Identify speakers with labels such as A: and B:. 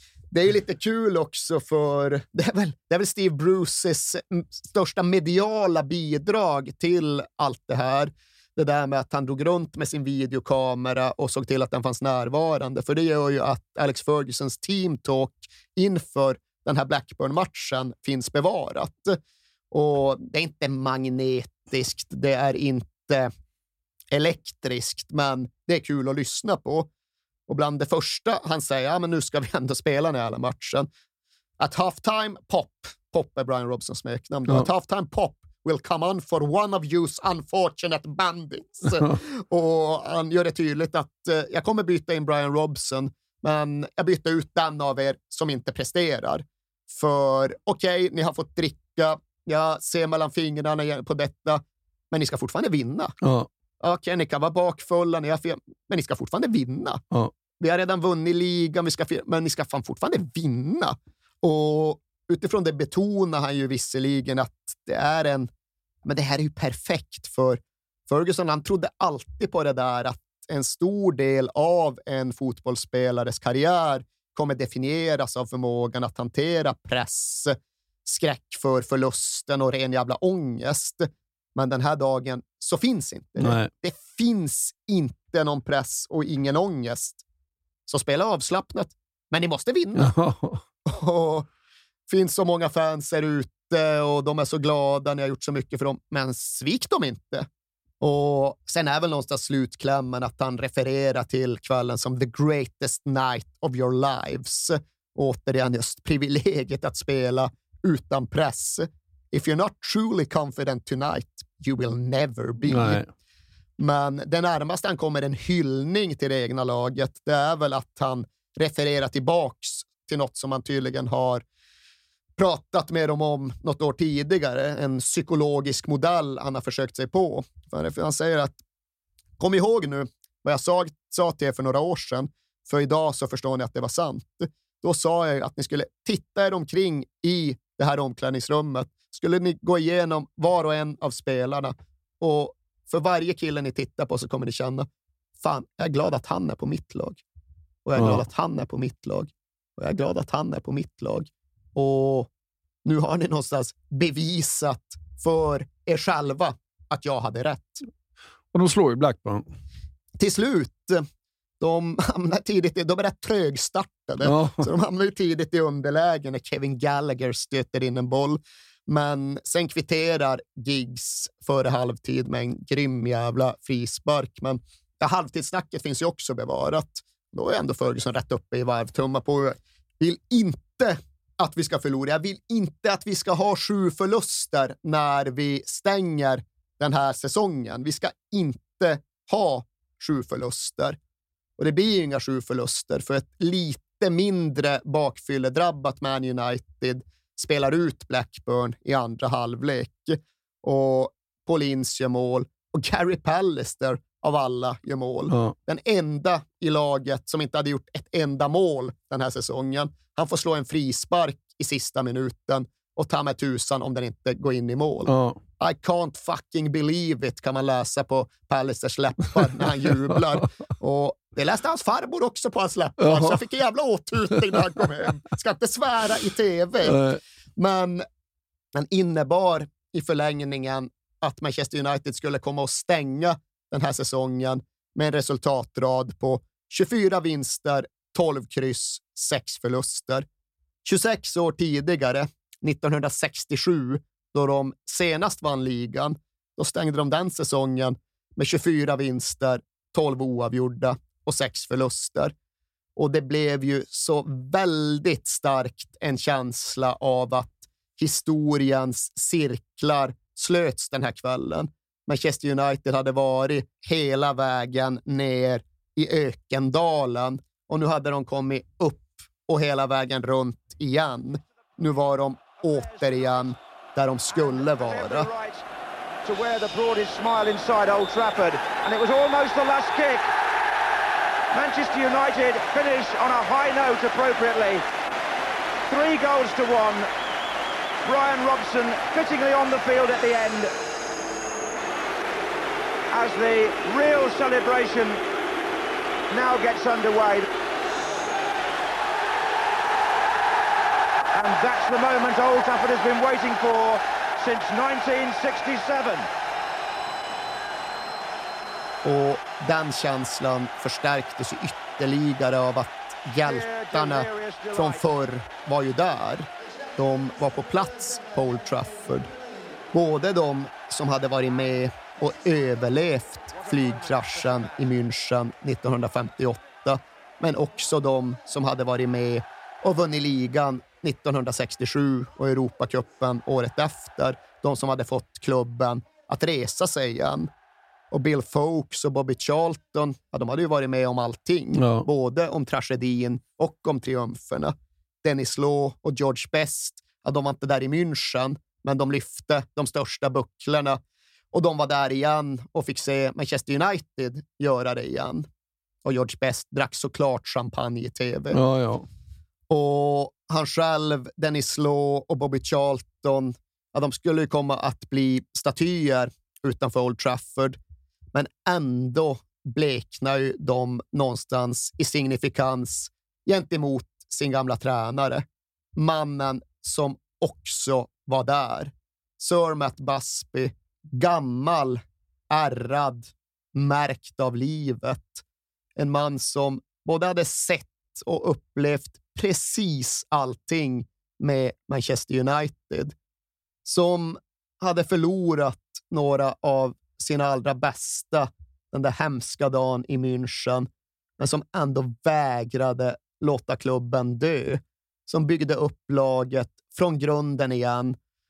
A: det är ju lite kul också för det är väl, det är väl Steve Bruces mm, största mediala bidrag till allt det här. Det där med att han drog runt med sin videokamera och såg till att den fanns närvarande. För det gör ju att Alex Fergusons team talk inför den här Blackburn-matchen finns bevarat. Och det är inte magnetiskt, det är inte elektriskt, men det är kul att lyssna på. Och bland det första han säger, ja, men nu ska vi ändå spela den här matchen. At halftime, pop. Pop är Brian Robsons smeknamn.
B: Ja.
A: At halftime, pop will come on for one of you's unfortunate bandits. och han gör det tydligt att eh, jag kommer byta in Brian Robson, men jag byter ut den av er som inte presterar. För okej, ni har fått dricka, jag ser mellan fingrarna på detta, men ni ska fortfarande vinna.
B: Ja.
A: Okej, ni kan vara bakfulla, ni har fel, men ni ska fortfarande vinna.
B: Ja.
A: Vi har redan vunnit ligan, vi ska, men ni ska fan fortfarande vinna. Och utifrån det betonar han ju visserligen att det är en... Men det här är ju perfekt för Ferguson. Han trodde alltid på det där att en stor del av en fotbollsspelares karriär kommer definieras av förmågan att hantera press, skräck för förlusten och ren jävla ångest. Men den här dagen så finns inte det.
B: Nej.
A: Det finns inte någon press och ingen ångest. Så spela avslappnat, men ni måste vinna. Och finns så många fans här ute och de är så glada, ni har gjort så mycket för dem, men svik dem inte. Och sen är väl någonstans slutklämmen att han refererar till kvällen som the greatest night of your lives. Återigen just privilegiet att spela utan press. If you're not truly confident tonight, you will never be.
B: Nej.
A: Men det närmaste han kommer en hyllning till det egna laget, det är väl att han refererar tillbaks till något som han tydligen har pratat med dem om något år tidigare, en psykologisk modell han har försökt sig på. För han säger att kom ihåg nu vad jag sa, sa till er för några år sedan, för idag så förstår ni att det var sant. Då sa jag att ni skulle titta er omkring i det här omklädningsrummet. Skulle ni gå igenom var och en av spelarna och för varje kille ni tittar på så kommer ni känna, fan, jag är glad att han är på mitt lag. Och jag är
B: Ja.
A: glad att han är på mitt lag. Och jag är glad att han är på mitt lag. Och nu har ni någonstans bevisat för er själva att jag hade rätt.
B: Och de slår ju Blackburn.
A: Till slut, de hamnar tidigt, i- de är rätt trögstartade,
B: Ja.
A: så de hamnar ju tidigt i underläge när Kevin Gallagher stöter in en boll. Men sen kvitterar Giggs före halvtid med en grym jävla frispark. Men ja, halvtidssnacket finns ju också bevarat. Då är ändå Ferguson rätt uppe i varv, tummar på. Vill inte att vi ska förlora. Jag vill inte att vi ska ha sju förluster när vi stänger den här säsongen. Vi ska inte ha sju förluster. Och det blir inga sju förluster för ett lite mindre bakfylledrabbat Man United spelar ut Blackburn i andra halvlek. Och Paul Ince gör mål och Gary Pallister av alla gör mål.
B: Ja.
A: Den enda i laget som inte hade gjort ett enda mål den här säsongen. Han får slå en frispark i sista minuten och ta med tusan om den inte går in i mål.
B: Ja.
A: I can't fucking believe it kan man läsa på Pallisters läppar när han jublar. Och det läste hans farmor också på hans läppar,
B: Jaha.
A: så jag fick en jävla åthutning när han kom hem. Ska inte svära i tv.
B: Nej.
A: Men den innebar i förlängningen att Manchester United skulle komma att stänga den här säsongen med en resultatrad på 24 vinster, 12 kryss, 6 förluster. 26 år tidigare, 1967, då de senast vann ligan, då stängde de den säsongen med 24 vinster, 12 oavgjorda och sex förluster. Och det blev ju så väldigt starkt en känsla av att historiens cirklar slöts den här kvällen. Manchester United hade varit hela vägen ner i ökendalen och nu hade de kommit upp och hela vägen runt igen. Nu var de återigen där de skulle vara.
C: to where the broadest smile inside Old Trafford, and it was almost the last kick. Manchester United finish on a high note appropriately. Three goals to one. Brian Robson fittingly on the field at the end. As the real celebration now gets underway. And that's the moment Old Trafford has been waiting for since 1967.
A: Den känslan förstärktes ju ytterligare av att hjältarna från förr var ju där. De var på plats på Old Trafford. Både de som hade varit med och överlevt flygkraschen i München 1958, men också de som hade varit med och vunnit ligan 1967 och Europacupen året efter. De som hade fått klubben att resa sig igen. Och Bill Fowkes och Bobby Charlton, ja, de hade ju varit med om allting.
B: Ja.
A: Både om tragedin och om triumferna. Dennis Law och George Best, ja, de var inte där i München, men de lyfte de största bucklorna. Och de var där igen och fick se Manchester United göra det igen. Och George Best drack såklart champagne i tv.
B: Ja, ja.
A: Och han själv, Dennis Law och Bobby Charlton, ja, de skulle ju komma att bli statyer utanför Old Trafford. Men ändå bleknar ju de någonstans i signifikans gentemot sin gamla tränare. Mannen som också var där. Sir Matt Busby, gammal, ärrad, märkt av livet. En man som både hade sett och upplevt precis allting med Manchester United. Som hade förlorat några av sina allra bästa den där hemska dagen i München, men som ändå vägrade låta klubben dö. Som byggde upp laget från grunden igen